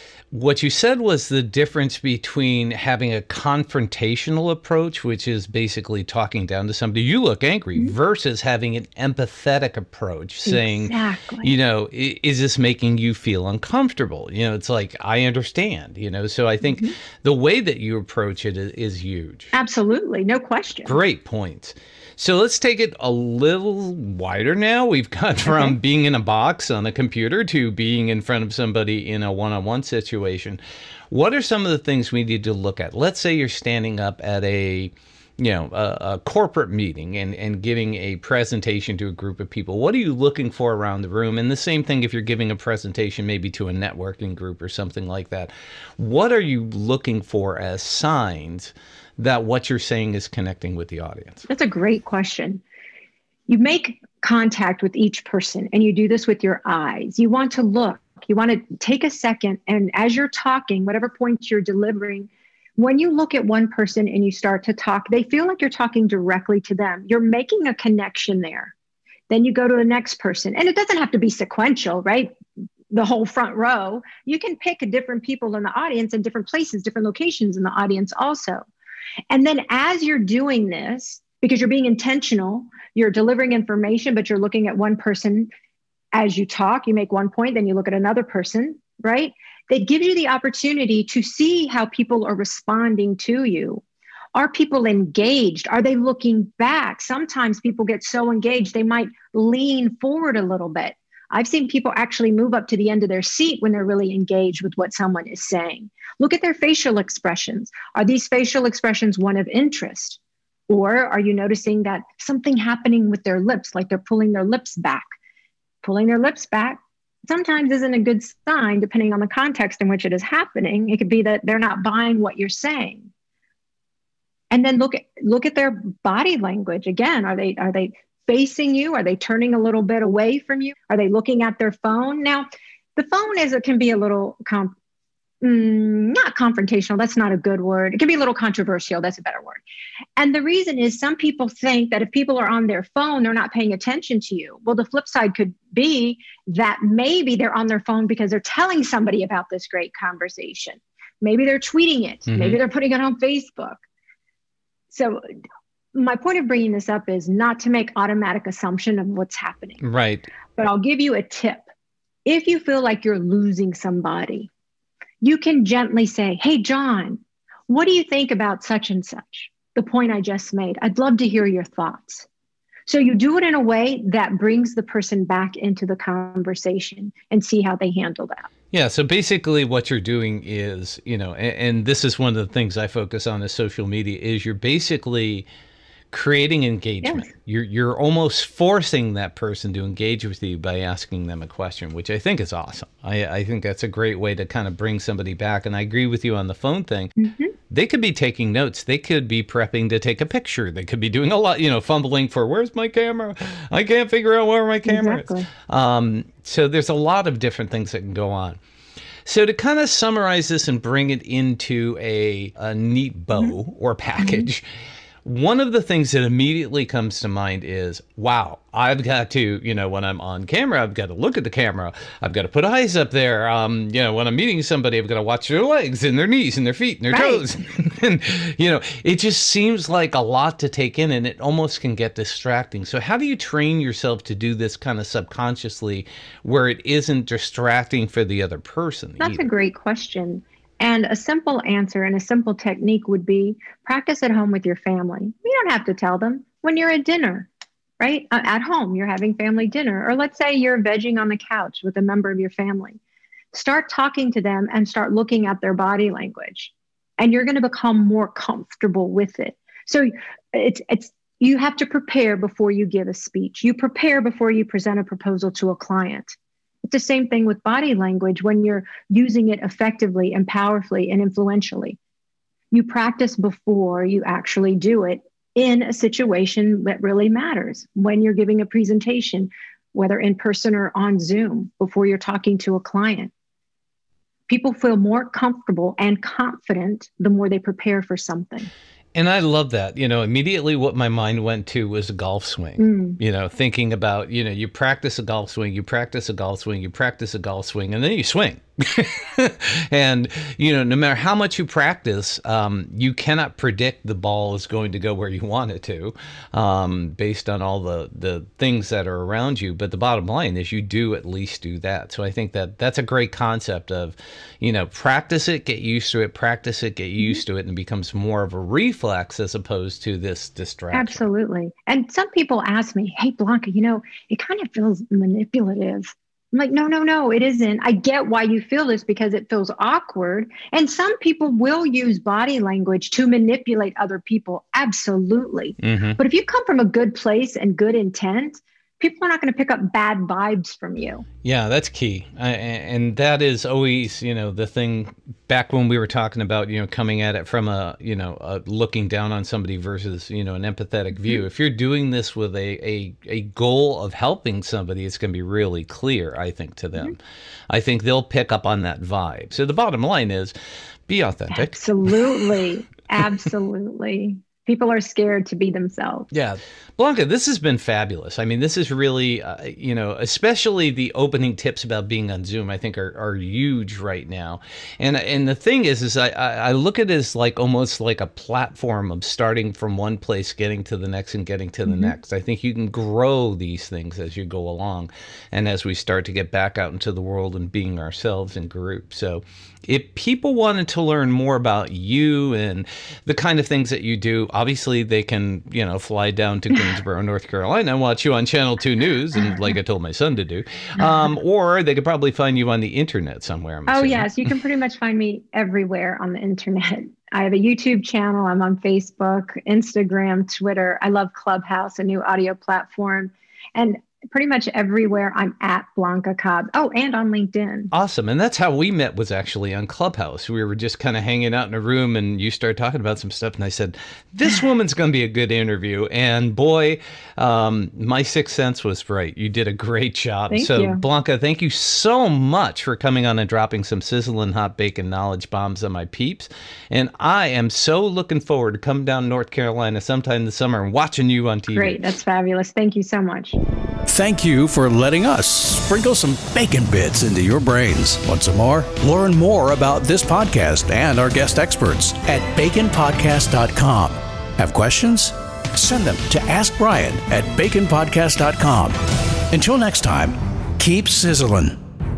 what you said was the difference between having a confrontational approach, which is basically talking down to somebody, you look angry, mm-hmm. versus having an empathetic approach, saying, exactly. you know, is this making you feel uncomfortable? You know, it's like, I understand, you know. So I think mm-hmm. the way that you approach it is, is huge. Absolutely. No question. Great points. So let's take it a little wider now. We've got from being in a box on a computer to being in front of somebody in a one on one situation. What are some of the things we need to look at? Let's say you're standing up at a you know a, a, corporate meeting and and giving a presentation to a group of people what are you looking for around the room and the same thing if you're giving a presentation maybe to a networking group or something like that what are you looking for as signs that what you're saying is connecting with the audience? That's a great question. You make contact with each person and you do this with your eyes. You want to look, you want to take a second, and as you're talking, whatever points you're delivering, when you look at one person and you start to talk, they feel like you're talking directly to them. You're making a connection there. Then you go to the next person, and it doesn't have to be sequential, right? The whole front row. You can pick different people in the audience and different places, different locations in the audience also. And then as you're doing this, because you're being intentional, you're delivering information, but you're looking at one person as you talk, you make one point, then you look at another person, right? That gives you the opportunity to see how people are responding to you. Are people engaged? Are they looking back? Sometimes people get so engaged, they might lean forward a little bit. I've seen people actually move up to the end of their seat when they're really engaged with what someone is saying. Look at their facial expressions. Are these facial expressions one of interest? Or are you noticing that something happening with their lips, like they're pulling their lips back? Pulling their lips back sometimes isn't a good sign, depending on the context in which it is happening. It could be that they're not buying what you're saying. And then look at look at their body language again. Are they are they facing you? Are they turning a little bit away from you? Are they looking at their phone? Now, the phone is it can be a little com- mm, not confrontational. That's not a good word. It can be a little controversial. That's a better word. And the reason is some people think that if people are on their phone, they're not paying attention to you. Well, the flip side could be that maybe they're on their phone because they're telling somebody about this great conversation. Maybe they're tweeting it. Mm-hmm. Maybe they're putting it on Facebook. So my point of bringing this up is not to make automatic assumption of what's happening. Right. But I'll give you a tip. If you feel like you're losing somebody, you can gently say, Hey, John, what do you think about such and such? The point I just made. I'd love to hear your thoughts. So you do it in a way that brings the person back into the conversation and see how they handle that. Yeah. So basically, what you're doing is, you know, and, and this is one of the things I focus on is social media, is you're basically creating engagement. Yes. You're you're almost forcing that person to engage with you by asking them a question, which I think is awesome. I, I think that's a great way to kind of bring somebody back. And I agree with you on the phone thing. Mm-hmm. They could be taking notes. They could be prepping to take a picture. They could be doing a lot, you know, fumbling for where's my camera? I can't figure out where my camera exactly. is. Um, so there's a lot of different things that can go on. So to kind of summarize this and bring it into a, a neat bow mm-hmm. or package. Mm-hmm one of the things that immediately comes to mind is wow, I've got to, you know, when I'm on camera, I've got to look at the camera. I've got to put eyes up there. Um, you know, when I'm meeting somebody, I've got to watch their legs and their knees and their feet and their right. toes. and, you know, it just seems like a lot to take in and it almost can get distracting. So, how do you train yourself to do this kind of subconsciously where it isn't distracting for the other person? That's either? a great question. And a simple answer and a simple technique would be practice at home with your family. You don't have to tell them when you're at dinner, right? Uh, at home, you're having family dinner. Or let's say you're vegging on the couch with a member of your family. Start talking to them and start looking at their body language. And you're going to become more comfortable with it. So it's, it's, you have to prepare before you give a speech. You prepare before you present a proposal to a client. It's the same thing with body language when you're using it effectively and powerfully and influentially. You practice before you actually do it in a situation that really matters when you're giving a presentation, whether in person or on Zoom, before you're talking to a client. People feel more comfortable and confident the more they prepare for something. And I love that. You know, immediately what my mind went to was a golf swing. Mm. You know, thinking about, you know, you practice a golf swing, you practice a golf swing, you practice a golf swing, and then you swing. and you know, no matter how much you practice, um, you cannot predict the ball is going to go where you want it to, um, based on all the the things that are around you. But the bottom line is, you do at least do that. So I think that that's a great concept of, you know, practice it, get used to it, practice it, get mm-hmm. used to it, and it becomes more of a reflex as opposed to this distraction. Absolutely. And some people ask me, "Hey, Blanca, you know, it kind of feels manipulative." I'm like, no, no, no, it isn't. I get why you feel this because it feels awkward. And some people will use body language to manipulate other people. Absolutely. Mm-hmm. But if you come from a good place and good intent, people are not going to pick up bad vibes from you. Yeah, that's key. I, and that is always, you know, the thing back when we were talking about, you know, coming at it from a, you know, a looking down on somebody versus, you know, an empathetic view. Mm-hmm. If you're doing this with a, a, a goal of helping somebody, it's going to be really clear, I think, to them. Mm-hmm. I think they'll pick up on that vibe. So the bottom line is be authentic. Absolutely. Absolutely people are scared to be themselves. Yeah. Blanca, this has been fabulous. I mean, this is really, uh, you know, especially the opening tips about being on Zoom, I think are, are huge right now. And and the thing is, is I, I look at it as like almost like a platform of starting from one place, getting to the next and getting to the mm-hmm. next. I think you can grow these things as you go along and as we start to get back out into the world and being ourselves in groups. So if people wanted to learn more about you and the kind of things that you do, obviously they can, you know, fly down to Greensboro, North Carolina and watch you on Channel 2 News, and like I told my son to do. Um, or they could probably find you on the internet somewhere. I'm oh, assuming. yes. You can pretty much find me everywhere on the internet. I have a YouTube channel. I'm on Facebook, Instagram, Twitter. I love Clubhouse, a new audio platform. And pretty much everywhere I'm at Blanca Cobb. Oh, and on LinkedIn. Awesome. And that's how we met was actually on Clubhouse. We were just kind of hanging out in a room and you started talking about some stuff and I said, this woman's going to be a good interview. And boy, um, my sixth sense was right. You did a great job. Thank so you. Blanca, thank you so much for coming on and dropping some sizzling hot bacon knowledge bombs on my peeps. And I am so looking forward to coming down North Carolina sometime this summer and watching you on TV. Great. That's fabulous. Thank you so much. Thank you for letting us sprinkle some bacon bits into your brains. Want some more? Learn more about this podcast and our guest experts at baconpodcast.com. Have questions? Send them to Ask Brian at baconpodcast.com. Until next time, keep sizzling.